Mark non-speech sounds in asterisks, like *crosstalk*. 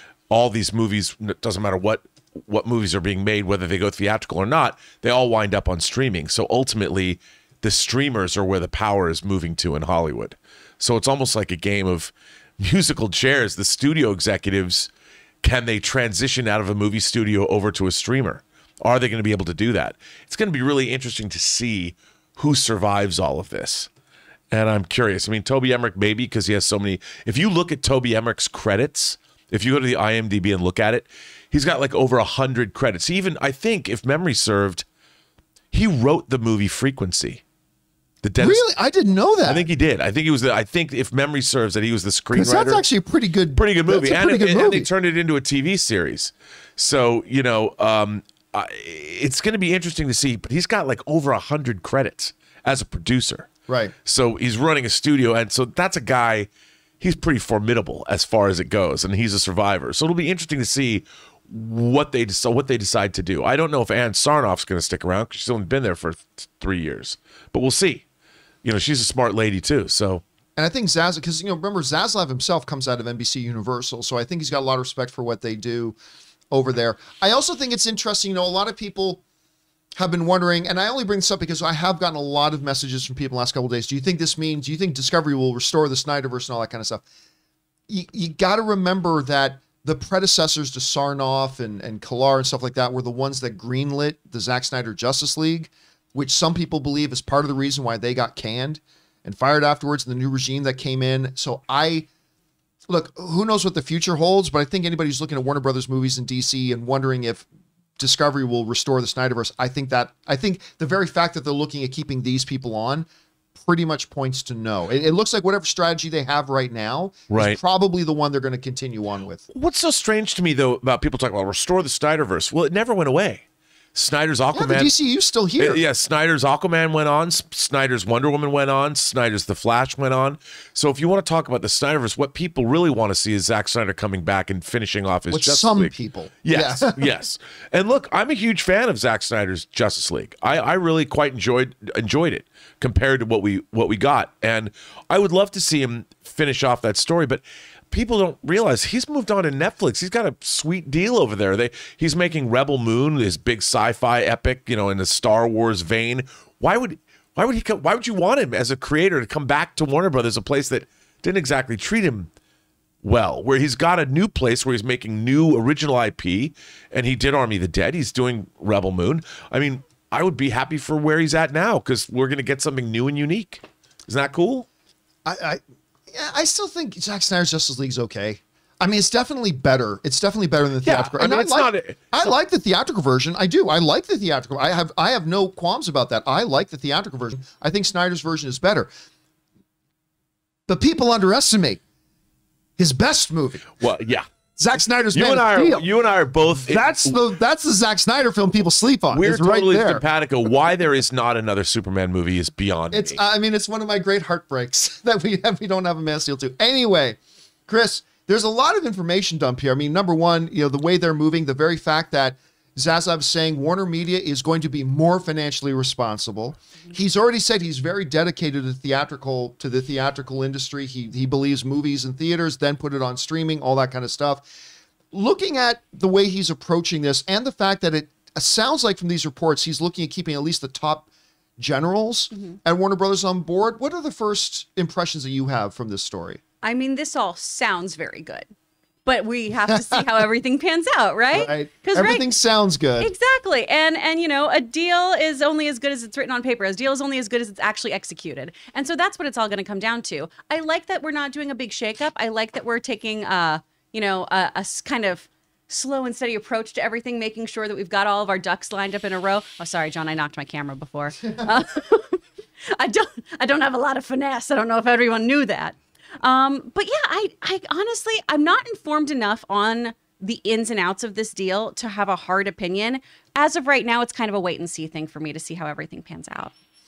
All these movies, doesn't matter what what movies are being made, whether they go theatrical or not, they all wind up on streaming. So ultimately, the streamers are where the power is moving to in Hollywood. So it's almost like a game of *laughs* musical chairs. The studio executives can they transition out of a movie studio over to a streamer? Are they going to be able to do that? It's going to be really interesting to see who survives all of this. And I'm curious. I mean, Toby Emmerich, maybe because he has so many. If you look at Toby Emmerich's credits, if you go to the IMDb and look at it, he's got like over a hundred credits. Even I think, if memory served, he wrote the movie Frequency. The Dennis, really, I didn't know that. I think he did. I think he was. The, I think if memory serves, that he was the screenwriter. That's actually a pretty good, pretty good movie. and, good and, movie. and, they turned it into a TV series. So you know, um, uh, it's going to be interesting to see. But he's got like over a hundred credits as a producer. Right. So he's running a studio, and so that's a guy. He's pretty formidable as far as it goes, and he's a survivor. So it'll be interesting to see what they so what they decide to do. I don't know if Ann Sarnoff's going to stick around because she's only been there for th- three years, but we'll see. You know, she's a smart lady too. So And I think Zaz, because you know, remember Zaslav himself comes out of NBC Universal, so I think he's got a lot of respect for what they do over there. I also think it's interesting. You know, a lot of people have been wondering, and I only bring this up because I have gotten a lot of messages from people last couple days. Do you think this means? Do you think Discovery will restore the Snyderverse and all that kind of stuff? You, you got to remember that the predecessors to Sarnoff and and Kilar and stuff like that were the ones that greenlit the Zack Snyder Justice League, which some people believe is part of the reason why they got canned and fired afterwards. And the new regime that came in. So I look, who knows what the future holds, but I think anybody who's looking at Warner Brothers movies in DC and wondering if Discovery will restore the Snyderverse, I think that I think the very fact that they're looking at keeping these people on pretty much points to no. It, it looks like whatever strategy they have right now Right. is probably the one they're going to continue on with. What's so strange to me though about people talking about restore the Snyderverse? Well, it never went away. Snyder's Yeah, Aquaman. the DCU's still here. Uh, Yeah, Snyder's Aquaman went on. Snyder's Wonder Woman went on. Snyder's The Flash went on. So if you want to talk about the Snyderverse, what people really want to see is Zack Snyder coming back and finishing off his With Justice some League. people. Yes, Yeah. *laughs* yes. And look, I'm a huge fan of Zack Snyder's Justice League. I, I really quite enjoyed enjoyed it compared to what we what we got. And I would love to see him finish off that story, but people don't realize he's moved on to Netflix. He's got a sweet deal over there. They he's making Rebel Moon, his big sci-fi epic, you know, in the Star Wars vein. Why would why would he come, why would you want him as a creator to come back to Warner Brothers, a place that didn't exactly treat him well, where he's got a new place where he's making new original IP, and he did Army the Dead. He's doing Rebel Moon. I mean, I would be happy for where he's at now because we're going to get something new and unique. Isn't that cool? I, I, yeah, I still think Zack Snyder's Justice League's okay. I mean, it's definitely better. It's definitely better than the Yeah, theatrical. I and mean, I like, a- I like the theatrical version. I do. I like the theatrical. I have I have no qualms about that. I like the theatrical version. I think Snyder's version is better. But people underestimate his best movie, Well, yeah. Zack Snyder's You Man and of I are Steel. you and I are both. that's the that's the Zack Snyder film people sleep on. we're it's right totally there. simpatico. Why there is not another Superman movie is beyond It's me. I mean it's one of my great heartbreaks *laughs* that we have we don't have a Man of Steel 2. Anyway, Chris, there's a lot of information dump here. I mean, number one, you know, the way they're moving, the very fact that Zaslav saying Warner Media is going to be more financially responsible. He's already said he's very dedicated to theatrical to the theatrical industry. He he believes movies and theaters, then put it on streaming, all that kind of stuff. Looking at the way he's approaching this and the fact that it sounds like from these reports he's looking at keeping at least the top generals mm-hmm. at Warner Brothers on board. What are the first impressions that you have from this story? I mean, this all sounds very good, but we have to see how *laughs* everything pans out, right? Right? Because Everything sounds good. Exactly. And and you know, a deal is only as good as it's written on paper. A deal is only as good as it's actually executed. And so that's what it's all going to come down to. I like that we're not doing a big shakeup. I like that we're taking uh, you know, a kind of slow and steady approach to everything, making sure that we've got all of our ducks lined up in a row. Oh, sorry, John, I knocked my camera before. Uh, *laughs* *laughs* I don't I don't have a lot of finesse. I don't know if everyone knew that. Um, but yeah, I I honestly I'm not informed enough on the ins and outs of this deal to have a hard opinion. As of right now, it's kind of a wait and see thing for me to see how everything pans out.